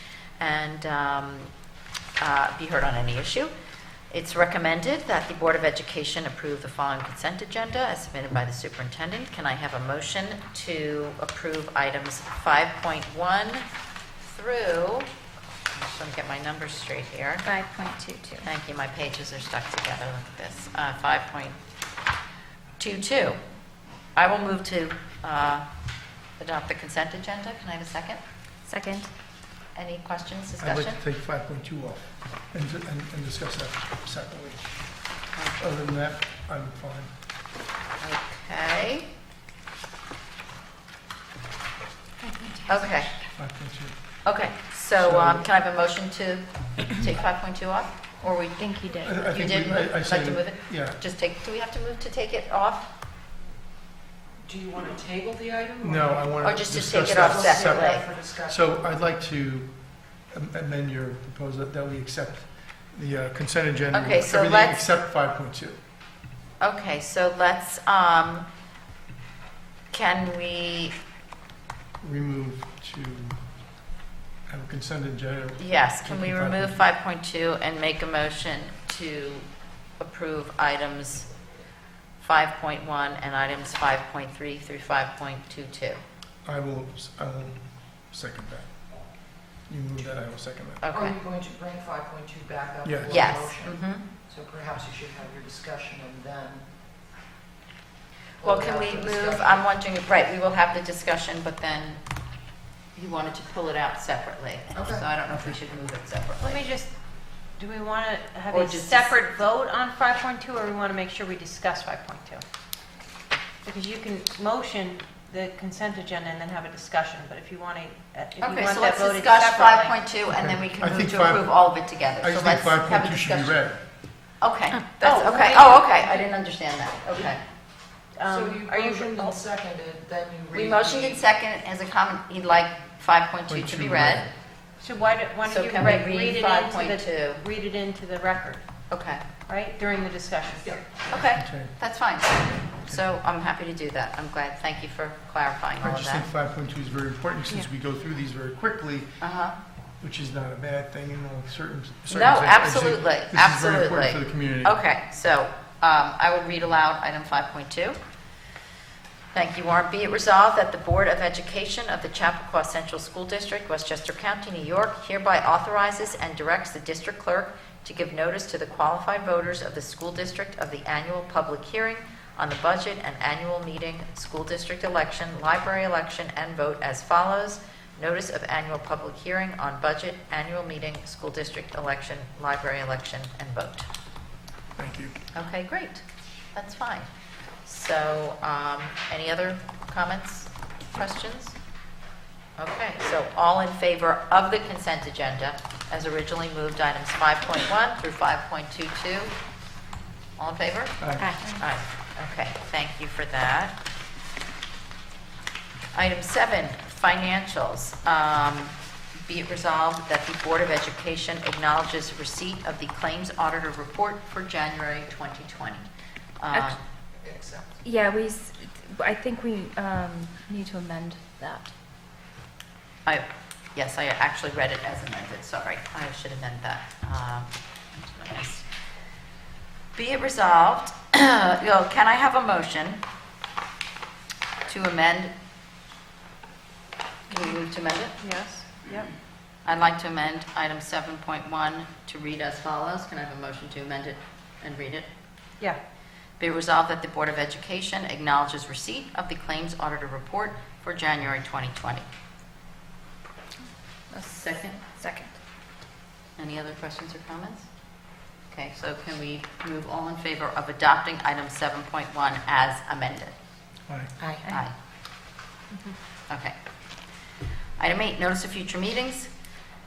and um, uh, be heard on any issue. It's recommended that the Board of Education approve the following consent agenda as submitted by the superintendent. Can I have a motion to approve items 5.1 through, I'm just going to get my numbers straight here. 5.22. Thank you, my pages are stuck together, look at this. Uh, 5.22. I will move to uh, adopt the consent agenda. Can I have a second? Second. Any questions, I'd discussion? like to take 5.2 off and, and and discuss that separately. Other than that, I'm fine. Okay. Okay, 5.2. okay. So um, can I have a motion to take 5.2 off? Or we, I think you did. I- I you did think we- I- move- I like said to move it? Yeah. Just take, do we have to move to take it off? Do you want to table the item? or- No, I want Mm-hmm. Or to just discuss to that take it off separate. separately. For discussion. So I'd like to am- amend your proposal that we accept the uh, consent agenda. with Okay, so Everything let's- except 5.2. Okay, so let's, um, can we, Remove to have a consent agenda. Yes, can we Taking five remove point- 5.2 and make a motion to approve items 5.1 and items 5.3 through 5.22? I will, s- I will second that. You move that, I will second that. Are Okay, you going to bring 5.2 back up? Yes. for a yes. motion? mhm. So perhaps you should have your discussion and then. Well, hold it can out we for move, discussion. I'm wondering, right, we will have the discussion, but then you wanted to pull it out separately. Okay. So I don't know if we should move it Let me separately. just, do we want to have Or a just- separate vote on 5.2, or we want to make sure we discuss 5.2? Because you can motion the consent agenda and then have a discussion, but if you want to, if you want Okay, so that let's voted discuss separately. 5.2 and then we Okay. can I move think to five- approve all of it together. I So just think let's have a 5.2 should be discussion. read. Okay, that's, that's- okay, wait. oh, okay, I didn't understand that, okay. So Um, you Are you, motioned and seconded, then you read. We motioned in second as a comment, he'd like 5.2 to be 5.2 read. read. so why don't why So don't you can re- we read read it into 5.2? the, read it into the record, Okay, right, during the discussion? Yeah. okay, Okay. that's fine. So I'm happy to do that. I'm glad, thank you for clarifying I all of just think that. 5.2 is very important since we go through these very quickly, Uh-huh, which is not a bad thing in all certain circumstances. No, absolutely, This is very important for absolutely. the community. okay, so um, I will read aloud item 5.2. Thank you, Warren. Be it resolved that the Board of Education of the Chappaqua Central School District, Westchester County, New York hereby authorizes and directs the district clerk to give notice to the qualified voters of the school district of the annual public hearing on the budget and annual meeting, school district election, library election, and vote as follows. Notice of annual public hearing on budget, annual meeting, school district election, library election, and vote. Thank you. Okay, great. That's fine. So, um, any other comments, questions? Okay, so all in favor of the consent agenda as originally moved, items 5.1 through 5.22? All in favor? Aye. All right, okay, thank you for that. Item seven, financials. Um, Be it resolved that the Board of Education acknowledges receipt of the Claims Auditor Report for January 2020. Uh, Act- Accept. Yeah, we, s- I think we um, need to amend that. I, yes, I actually read it as amended, sorry, I should amend that. Um, yes. Be it resolved, you know, can I have a motion to amend? Can we move to amend it? Yes, yep. I'd like to amend item 7.1 to read as follows. Can I have a motion to amend it and read it? Yeah, Be it resolved that the Board of Education acknowledges receipt of the Claims Auditor Report for January 2020. Second? Second. Any other questions or comments? Okay, so can we move all in favor of adopting item 7.1 as amended? Aye. Aye. Okay. Item eight, notice of future meetings.